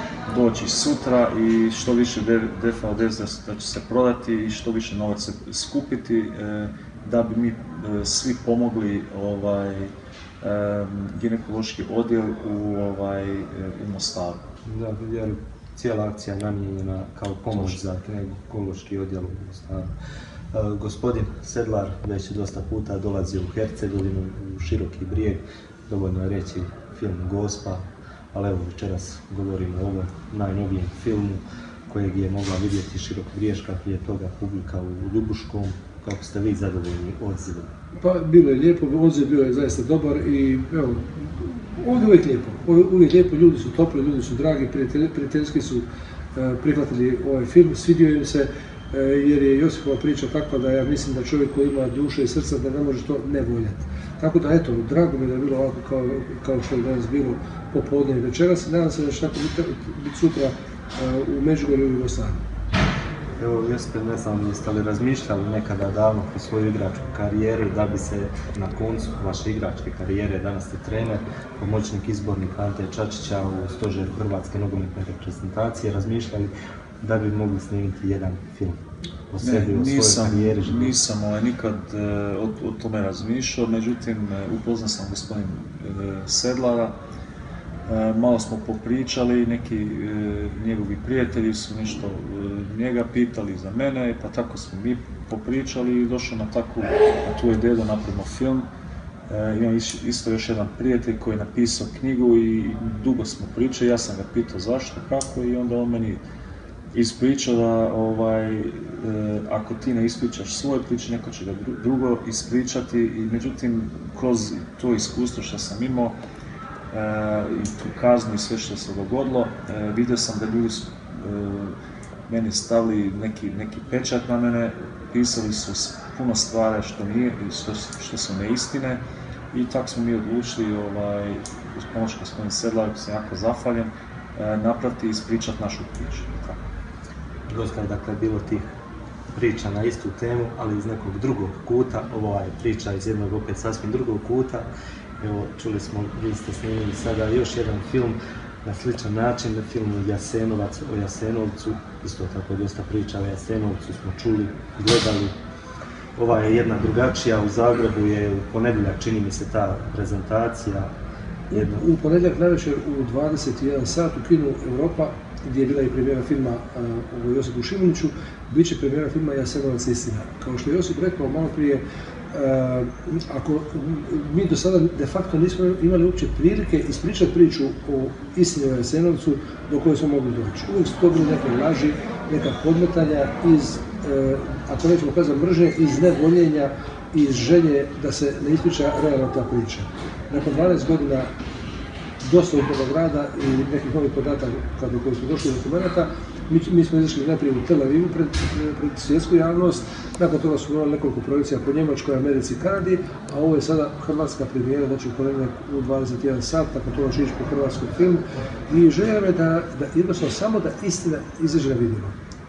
doći sutra i što više DFA da, će se prodati i što više novaca skupiti e, da bi mi e, svi pomogli ovaj, ginekološki odjel u, ovaj, u Mostaru. Da, jer cijela akcija namijenjena kao pomoć za ginekološki odjel u Mostaru. E, gospodin Sedlar već dosta puta dolazio u Hercegovinu, u Široki brijeg, dovoljno je reći film Gospa, ali evo večeras govorimo o ovom najnovijem filmu kojeg je mogla vidjeti Širok briješka prije toga publika u Ljubuškom. Kako ste vi zadovoljni odzivom? Pa bilo je lijepo, odziv bio je zaista dobar i evo, ovdje uvijek lijepo. Uvijek lijepo, ljudi su topli, ljudi su dragi, prijateljski su e, prihvatili ovaj film, svidio im se e, jer je Josipova priča takva da ja mislim da čovjek koji ima duše i srca da ne može to ne voljeti. Tako da eto, drago mi da je bilo ovako kao, kao što je danas bilo popodne i večeras i nadam se da će tako biti sutra u Međugorju i Mostaru. Evo, Josip, ne znam, jeste li razmišljali nekada davno kroz svoju igračku karijeru da bi se na koncu vaše igračke karijere, danas ste trener, pomoćnik izbornik Ante Čačića u stožeru Hrvatske nogometne reprezentacije, razmišljali da bi mogli snimiti jedan film o sebi, o svojoj karijeri? Nisam ovaj, nikad e, o, tome razmišljao, međutim e, upoznao sam gospodin e, Sedlara, malo smo popričali, neki e, njegovi prijatelji su nešto e, njega pitali za mene, pa tako smo mi popričali i došao na takvu, na tu ideju da napravimo film. imam isto još jedan prijatelj koji je napisao knjigu i dugo smo pričali, ja sam ga pitao zašto, kako i onda on meni ispričao da ovaj, ako ti ne ispričaš svoje priče, neko će ga drugo ispričati i međutim kroz to iskustvo što sam imao, i tu kaznu i sve što se dogodilo, e, vidio sam da ljudi su e, meni stavili neki, neki pečat na mene, pisali su puno stvari što nije, što, što su neistine. I tako smo mi odlučili, ovaj, uz pomoć gospodin Sedlar, sam jako zafaljen, e, napraviti i ispričati našu priču. Dosta je dakle bilo tih priča na istu temu, ali iz nekog drugog kuta, ovo je priča iz jednog opet sasvim drugog kuta Evo, čuli smo, vi ste snimili sada još jedan film na sličan način, film Jasenovac o Jasenovcu, isto tako dosta priča o Jasenovcu smo čuli, gledali. Ova je jedna drugačija, u Zagrebu je u ponedjeljak, čini mi se ta prezentacija. Jedna. U ponedjeljak najviše u 21 sat u kinu Europa, gdje je bila i premijera filma o Josipu Šimuniću, bit će premijera filma Jasenovac istina. Kao što je Josip rekao malo prije, ako mi do sada de facto nismo imali uopće prilike ispričati priču o istini o do koje smo mogli doći. Uvijek su to bili neke laži, neka podmetanja iz, eh, ako nećemo kazati mržnje, iz nevoljenja, iz želje da se ne ispriča realno ta priča. Nakon 12 godina dosta upravnog rada i nekih novih podataka do koji su došli dokumenta, mi, smo izašli najprije u Tel Avivu pred, pred svjetsku javnost, nakon toga smo imali nekoliko projekcija po Njemačkoj, Americi i Kanadi, a ovo je sada hrvatska premijera, znači u u 21 sat, nakon toga će ići po hrvatskom film i želja je da, da jednostavno samo da istina izađe na vidjelo.